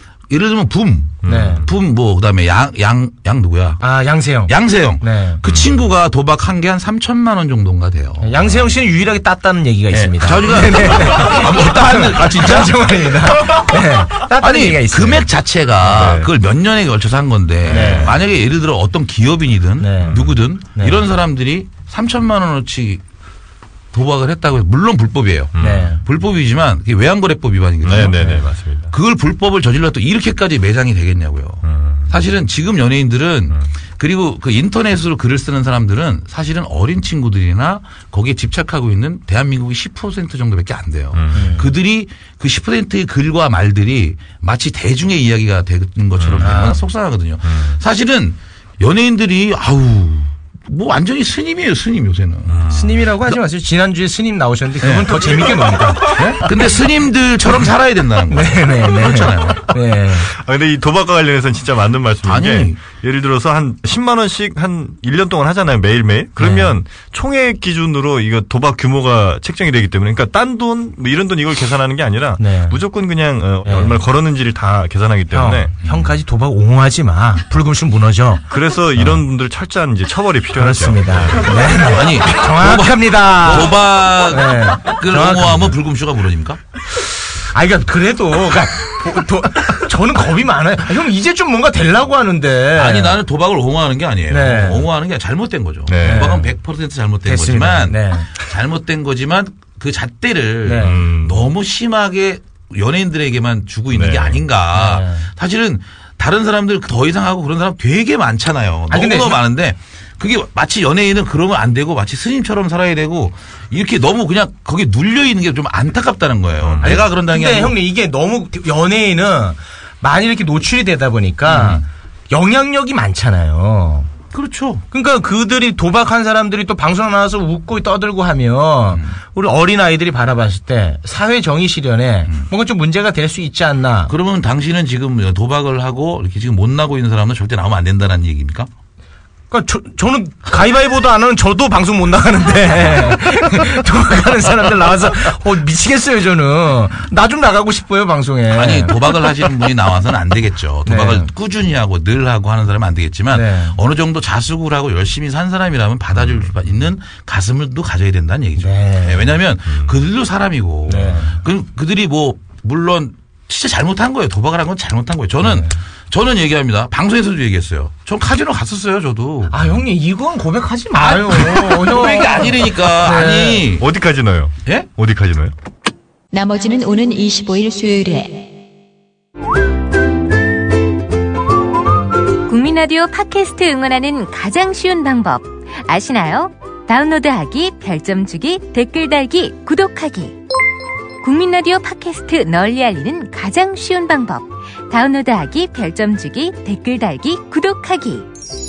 예를 들면 붐. 네. 붐, 뭐, 그 다음에 양, 양, 양 누구야? 아, 양세형. 양세형. 네. 그 친구가 도박한 게 한 3천만 원 정도인가 돼요. 양세형 씨는 유일하게 땄다는 얘기가 있습니다. 저희가 네네. 아, 뭐, 딴, 아 진짜? 죄송합니다. 네. 땄다는 얘기가 아니 있어요. 금액 자체가 그걸 몇 년에 걸쳐서 한 건데 네. 만약에 예를 들어 어떤 기업인이든 누구든 이런 사람들이 3천만 원어치 도박을 했다고 해서 물론 불법이에요. 네. 불법이지만 그게 외환거래법 위반이거든요. 네네네 맞습니다. 그걸 불법을 저질러 또 이렇게까지 매장이 되겠냐고요. 음. 사실은 지금 연예인들은 네. 그리고 그 인터넷으로 글을 쓰는 사람들은 사실은 어린 친구들이나 거기에 집착하고 있는 대한민국이 10% 정도밖에 안 돼요. 네. 그들이 그 10%의 글과 말들이 마치 대중의 이야기가 되는 것처럼 네. 되면 속상하거든요. 사실은 연예인들이 아우 뭐 완전히 스님이에요 스님 요새는. 네. 스님이라고 하지 마세요. 지난주에 스님 나오셨는데 그분 더 재밌게 놉니다. 네? 근데 스님들처럼 살아야 된다는 거예요. 네네네. 그렇잖아요. 네. 아, 근데 이 도박과 관련해서는 진짜 맞는 말씀인 당연히. 게 예를 들어서 한 10만 원씩 한 1년 동안 하잖아요. 매일매일. 네. 그러면 총액 기준으로 이거 도박 규모가 책정이 되기 때문에 그러니까 딴 돈 뭐 이런 돈 이걸 계산하는 게 아니라 네. 어. 무조건 그냥 어, 얼마를 걸었는지를 다 계산하기 때문에 형, 까지 도박 옹호하지 마. 불금실 무너져. 그래서 이런 분들 철저한 이제 처벌이 필요하죠. 어. 그렇습니다. 네, 네. 아니 정확합니다. 도박을 네. 옹호하면 불금쇼가 무너집니까? 아, 그러니까 그래도 그러니까 도- 도- 저는 겁이 많아요. 아, 형 이제 좀 뭔가 되려고 하는데. 아니 나는 도박을 옹호하는 게 아니에요. 네. 옹호하는 게 잘못된 거죠. 네. 도박은 100% 잘못된 됐습니다. 거지만 잘못된 거지만 그 잣대를 음. 네. 너무 심하게 연예인들에게만 주고 있는 네. 게 아닌가. 사실은 다른 사람들 더 이상 하고 그런 사람 되게 많잖아요. 아니, 근데 너무너무 저- 많은데 그게 마치 연예인은 그러면 안 되고 마치 스님처럼 살아야 되고 이렇게 너무 그냥 거기에 눌려 있는 게 좀 안타깝다는 거예요. 내가 그런다는 게 음. 근데 아니고 형님 이게 너무 연예인은 많이 이렇게 노출이 되다 보니까 음. 영향력이 많잖아요. 그렇죠. 그러니까 그들이 도박한 사람들이 또 방송 나와서 웃고 떠들고 하면 음. 우리 어린 아이들이 바라봤을 때 사회 정의 실현에 음. 뭔가 좀 문제가 될 수 있지 않나. 그러면 당신은 지금 도박을 하고 이렇게 지금 못 나고 있는 사람은 절대 나오면 안 된다는 얘기입니까? 그러니까 저, 는 가위바위보도 안 하는 저도 방송 못 나가는데 도박하는 사람들 나와서 어 미치겠어요 저는 나 좀 나가고 싶어요 방송에 아니 도박을 하시는 분이 나와서는 안 되겠죠. 도박을 꾸준히 하고 늘 하고 하는 사람은 안 되겠지만 어느 정도 자수구를 하고 열심히 산 사람이라면 받아줄 수 있는 가슴을도 가져야 된다는 얘기죠. 네, 왜냐하면 그들도 사람이고 그, 그들이 뭐 물론 진짜 잘못한 거예요. 도박을 한 건 잘못한 거예요. 저는 저는 얘기합니다. 방송에서도 얘기했어요. 전 카지노 갔었어요. 저도. 아 형님 이건 고백하지 마요 고백이 아, 그 아니라니까. 아니. 어디까지 넣어요? 예? 어디까지 넣어요? 나머지는 오는 25일 수요일에 국민 라디오 팟캐스트 응원하는 가장 쉬운 방법 아시나요? 다운로드하기, 별점 주기, 댓글 달기, 구독하기. 국민 라디오 팟캐스트 널리 알리는 가장 쉬운 방법 다운로드하기, 별점 주기, 댓글 달기, 구독하기.